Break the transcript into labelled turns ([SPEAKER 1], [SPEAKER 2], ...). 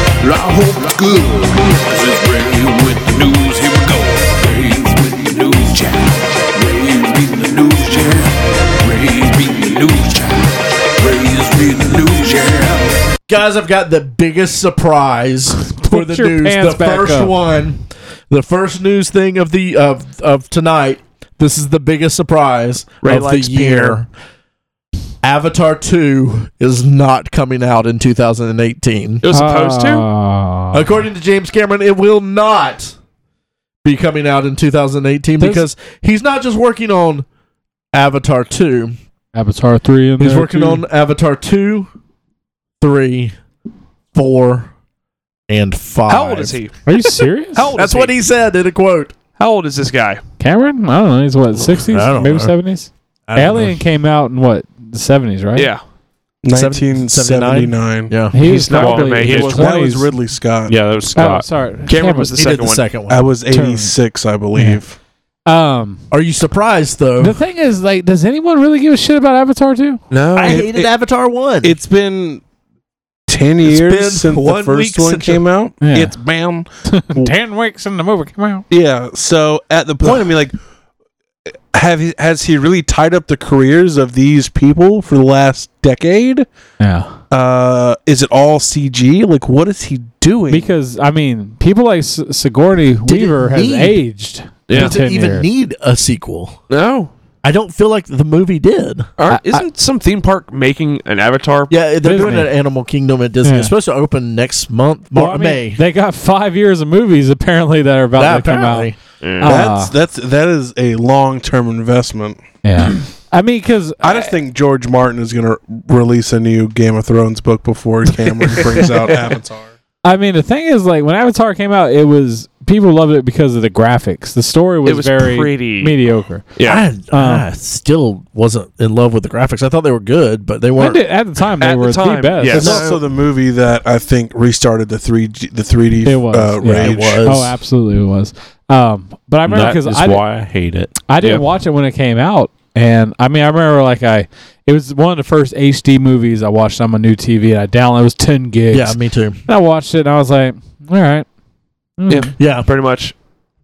[SPEAKER 1] Well, I hope it's good. This is Ray with the news. Here we go. Ray's with the news chat. Ray's with the news chat. Ray's with the news chat. Ray's with the news chat.
[SPEAKER 2] Guys, I've got the biggest surprise for
[SPEAKER 3] Put
[SPEAKER 2] the
[SPEAKER 3] your
[SPEAKER 2] news.
[SPEAKER 3] pants
[SPEAKER 2] The
[SPEAKER 3] back
[SPEAKER 2] first
[SPEAKER 3] up.
[SPEAKER 2] one, the first news thing of the of of tonight. This is the biggest surprise
[SPEAKER 4] Ray
[SPEAKER 2] of the
[SPEAKER 4] likes
[SPEAKER 2] year. Avatar two is not coming out in 2018.
[SPEAKER 4] It was supposed to.
[SPEAKER 3] to.
[SPEAKER 2] According to James Cameron, it will not be coming out in 2018
[SPEAKER 3] There's-
[SPEAKER 2] because he's not just working on Avatar two.
[SPEAKER 3] Avatar three. In
[SPEAKER 2] He's
[SPEAKER 3] there,
[SPEAKER 2] working
[SPEAKER 3] too.
[SPEAKER 2] on Avatar 2, 3, 4, and 5.
[SPEAKER 4] How old is he?
[SPEAKER 3] Are you serious?
[SPEAKER 4] How old
[SPEAKER 2] That's
[SPEAKER 4] is
[SPEAKER 2] what
[SPEAKER 4] he?
[SPEAKER 2] he said in a quote.
[SPEAKER 4] How old is this guy?
[SPEAKER 3] Cameron? I don't know. He's what sixties,
[SPEAKER 2] I don't
[SPEAKER 3] maybe
[SPEAKER 2] know.
[SPEAKER 3] seventies. Alien came out in what the seventies, right?
[SPEAKER 4] Yeah.
[SPEAKER 5] 1979.
[SPEAKER 2] Yeah.
[SPEAKER 3] He
[SPEAKER 4] He's not gonna
[SPEAKER 3] probably
[SPEAKER 4] make
[SPEAKER 3] in
[SPEAKER 4] it.
[SPEAKER 3] his
[SPEAKER 5] That was
[SPEAKER 3] 20s.
[SPEAKER 5] Ridley Scott.
[SPEAKER 6] Yeah, that was
[SPEAKER 3] Oh,
[SPEAKER 6] Scott.
[SPEAKER 3] sorry.
[SPEAKER 4] Cameron was the
[SPEAKER 2] he did
[SPEAKER 4] second
[SPEAKER 2] the
[SPEAKER 4] one.
[SPEAKER 2] second one.
[SPEAKER 5] I was
[SPEAKER 3] Turn.
[SPEAKER 5] 86, I believe.
[SPEAKER 3] Um,
[SPEAKER 2] Are you surprised, though?
[SPEAKER 3] the thing is, like, does anyone really give a shit about Avatar two?
[SPEAKER 5] No,
[SPEAKER 2] I hated Avatar 1.
[SPEAKER 5] It's been 10
[SPEAKER 2] It's
[SPEAKER 5] years
[SPEAKER 2] been
[SPEAKER 5] since the
[SPEAKER 2] one
[SPEAKER 5] first
[SPEAKER 2] week
[SPEAKER 5] one
[SPEAKER 2] since
[SPEAKER 5] came out.
[SPEAKER 3] Yeah.
[SPEAKER 5] It's bam.
[SPEAKER 3] Ten weeks and the movie came out.
[SPEAKER 5] Yeah. So at the point, I mean, like, have he, has he really tied up the careers of these people for the last decade?
[SPEAKER 3] Yeah,
[SPEAKER 5] Uh, is it all CG? Like, what is he doing?
[SPEAKER 3] because I mean, people like S- Sigourney Weaver has
[SPEAKER 2] need-
[SPEAKER 3] aged.
[SPEAKER 4] Yeah.
[SPEAKER 3] in
[SPEAKER 2] Does it
[SPEAKER 3] 10
[SPEAKER 2] even
[SPEAKER 3] years.
[SPEAKER 2] need a sequel?
[SPEAKER 4] No.
[SPEAKER 2] I don't feel like the movie did.
[SPEAKER 4] Aren't- isn't some theme park making an Avatar?
[SPEAKER 2] Yeah, they're doing
[SPEAKER 3] Disney.
[SPEAKER 2] an Animal Kingdom at Disney.
[SPEAKER 3] Yeah.
[SPEAKER 2] It's supposed to open next month, Mar-
[SPEAKER 3] Well, I mean,
[SPEAKER 2] May.
[SPEAKER 3] They got five years of movies apparently that are about
[SPEAKER 2] Yeah,
[SPEAKER 3] to come
[SPEAKER 2] apparently.
[SPEAKER 3] out.
[SPEAKER 5] that's
[SPEAKER 3] Uh,
[SPEAKER 5] that's that is a long term investment.
[SPEAKER 3] yeah. I mean, because
[SPEAKER 5] I just think George Martin is going to release a new Game of Thrones book before Cameron brings out Avatar.
[SPEAKER 3] I mean, the thing is, like when Avatar came out, it was people loved it because of the graphics. The story was,
[SPEAKER 4] It was
[SPEAKER 3] very
[SPEAKER 4] pretty.
[SPEAKER 3] mediocre.
[SPEAKER 4] Yeah.
[SPEAKER 2] I,
[SPEAKER 3] Uh,
[SPEAKER 2] I still wasn't in love with the graphics. I thought they were good, but they
[SPEAKER 3] I
[SPEAKER 2] weren't.
[SPEAKER 3] did- at the time, they
[SPEAKER 4] At the
[SPEAKER 3] were the
[SPEAKER 4] time,
[SPEAKER 3] best.
[SPEAKER 4] yes.
[SPEAKER 5] It's also the movie that I think restarted the three G, the three D
[SPEAKER 3] It was,
[SPEAKER 5] uh,
[SPEAKER 3] yeah.
[SPEAKER 5] rage.
[SPEAKER 2] It was.
[SPEAKER 3] Oh, absolutely, it was. Um, but I remember
[SPEAKER 6] That
[SPEAKER 3] because
[SPEAKER 6] is
[SPEAKER 3] I, did,
[SPEAKER 6] why I hate it.
[SPEAKER 3] I didn't
[SPEAKER 6] Yeah.
[SPEAKER 3] watch it when it came out, and I mean, I remember like I, it was one of the first HD movies I watched on my new TV, and I downloaded. It was ten gigs.
[SPEAKER 2] Yeah, me too.
[SPEAKER 3] and I watched it, and I was like, all right. Mm.
[SPEAKER 4] Yeah.
[SPEAKER 2] Yeah.
[SPEAKER 4] Pretty much.